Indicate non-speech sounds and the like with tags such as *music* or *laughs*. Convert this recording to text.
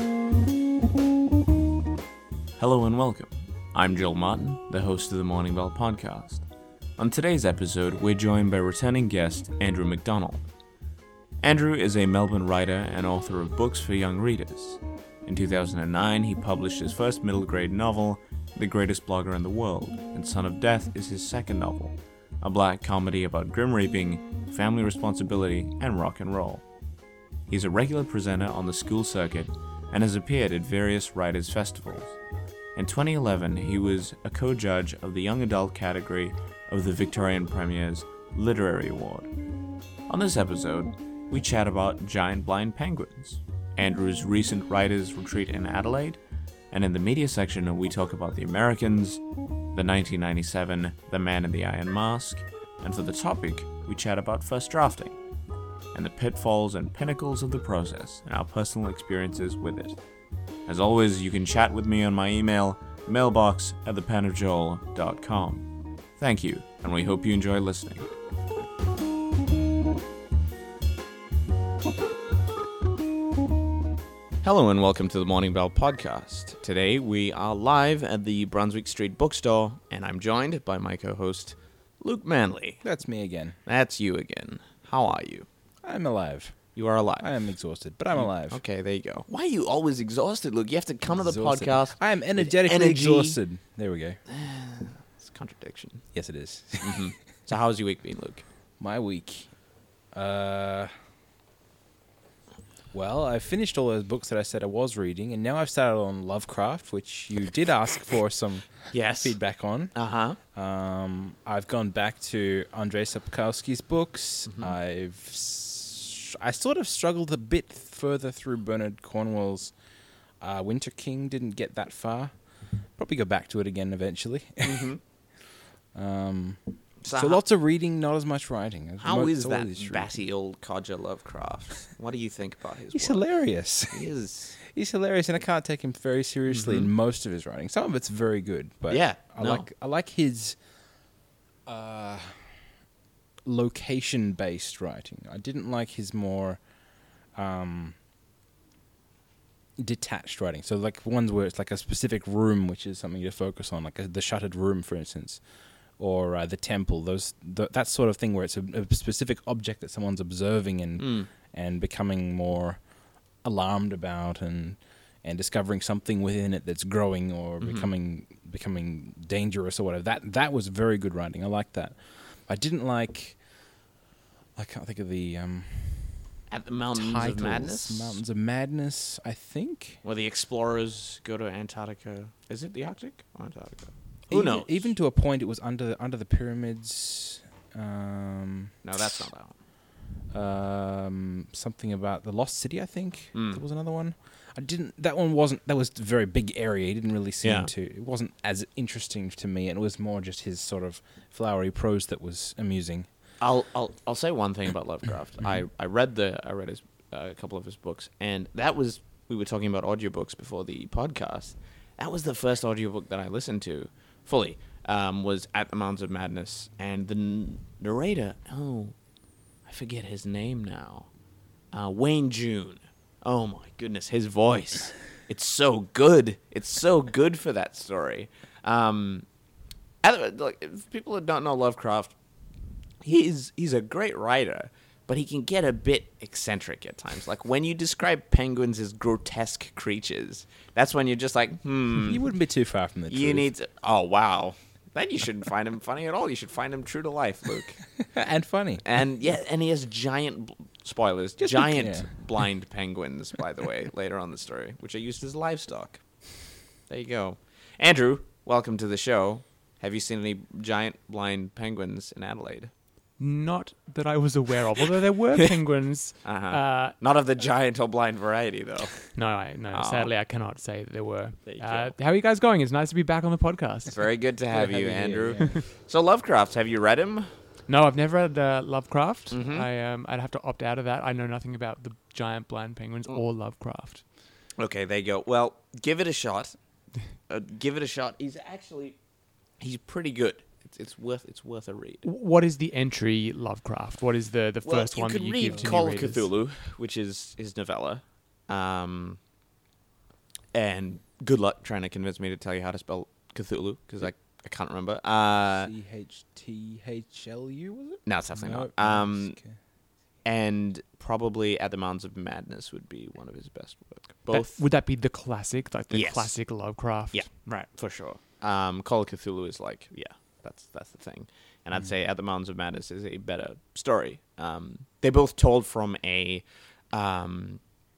Hello and welcome. I'm Joel Martin, the host of the Morning Bell podcast. On today's episode, we're joined by returning guest Andrew McDonald. Andrew is a Melbourne writer and author of books for young readers. In 2009, he published his first middle grade novel, The Greatest Blogger in the World, and Son of Death is his second novel, a black comedy about grim reaping, family responsibility, and rock and roll. He's a regular presenter on the school circuit and has appeared at various writers' festivals. In 2011, he was a co judge of the young adult category of the Victorian Premier's Literary Award. On this episode, we chat about giant blind penguins, Andrew's recent writers' retreat in Adelaide, and in the media section, we talk about the Americans, the 1997 The Man in the Iron Mask, and for the topic, we chat about first drafting and the pitfalls and pinnacles of the process and our personal experiences with it. As always, you can chat with me on my email, mailbox at thepenofjoel.com. Thank you, and we hope you enjoy listening. Hello and welcome to the Morning Bell podcast. Today we are live at the Brunswick Street Bookstore, and I'm joined by my co host, Luke Manley. That's me again. That's you again. How are you? I'm alive. You are alive. I am exhausted, but I'm alive. Okay, there you go. Why are you always exhausted, Luke? You have to come to the podcast. I am energetically energy. exhausted. There we go. *sighs* It's a contradiction. Yes, it is. *laughs* So, how's your week been, Luke? My week. Uh. Well, I finished all those books that I said I was reading, and now I've started on Lovecraft, which you did ask for some *laughs* Yes. feedback on. Uh huh. Um, I've gone back to Andrei Sapkowski's books. Mm-hmm. I've s- I sort of struggled a bit further through Bernard Cornwell's uh, Winter King. Didn't get that far. Probably go back to it again eventually. *laughs* um, So, so how, lots of reading, not as much writing. how Mo- is that batty old codger Lovecraft? What do you think about his He's work? hilarious. He *laughs* is. He's hilarious, and I can't take him very seriously in most of his writing. Some of it's very good, but Mm-hmm. Yeah, I no. like I like his uh, location-based writing. I didn't like his more um, detached writing. So like ones where it's like a specific room, which is something to focus on, like a, the shuttered room, for instance. Or uh, the temple, those th- that sort of thing, where it's a, a specific object that someone's observing and Mm. and becoming more alarmed about and and discovering something within it that's growing or Mm-hmm. becoming becoming dangerous or whatever. That that was very good writing. I like that. I didn't like. I can't think of the um, At the Mountains titles. of Madness? Mountains of Madness. I think. Where the explorers go to Antarctica. Is it the Arctic or Antarctica? Who even, knows? Even to a point, it was under under the pyramids. Um, No, that's not that one. um, something about the lost city. I think Mm. there was another one. I didn't. That one wasn't. That was a very big area. He didn't really seem Yeah. to. It wasn't as interesting to me. And it was more just his sort of flowery prose that was amusing. I'll I'll I'll say one thing about Lovecraft. I I read the I read his uh, a couple of his books, and that was we were talking about audiobooks before the podcast. That was the first audiobook that I listened to fully. Um, was at the Mounds of Madness, and the n- narrator. Oh, I forget his name now. Uh, Wayne June. Oh my goodness, his voice. It's so good. It's so good for that story. Um, like people that don't know Lovecraft, he's he's a great writer, but he can get a bit eccentric at times. Like when you describe penguins as grotesque creatures, that's when you're just like, hmm, You wouldn't be too far from the truth. you need to. Oh wow, then you shouldn't find him funny at all. You should find him true to life, Luke. *laughs* and funny. And yeah, and he has giant spoilers, Just giant blind penguins, by the way, later on the story, which are used as livestock. There you go, Andrew. Welcome to the show. Have you seen any giant blind penguins in Adelaide? Not that I was aware of, although there were *laughs* penguins. Uh-huh. Uh, Not of the giant or blind variety, though. no, I, no. Aw. Sadly, I cannot say that there were. There you Uh, how are you guys going? It's nice to be back on the podcast. It's very good to have you, Andrew. yeah. *laughs* So Lovecraft, have you read him? No, I've never read uh, Lovecraft. Mhm. I um, I'd have to opt out of that. I know nothing about the giant blind penguins Mm. or Lovecraft. Okay, there you go. Well, give it a shot. Uh, give it a shot. He's actually, he's pretty good. It's, it's worth it's worth a read. What is the entry Lovecraft? What is the, the Well, first you one could that you read give to Call new of readers? Cthulhu, which is his novella, um, and good luck trying to convince me to tell you how to spell Cthulhu because I I can't remember. Uh, C H T H L U was it? no, it's definitely No, not. Um, okay. and probably At the Mounds of Madness would be one of his best work. That- Both would that be the classic, like the Yes. classic Lovecraft? Yeah. Right. for sure. Um, Call of Cthulhu is like, yeah, that's that's the thing. And I'd Mm. say At the Mountains of Madness is a better story. Um, they're both told from a um,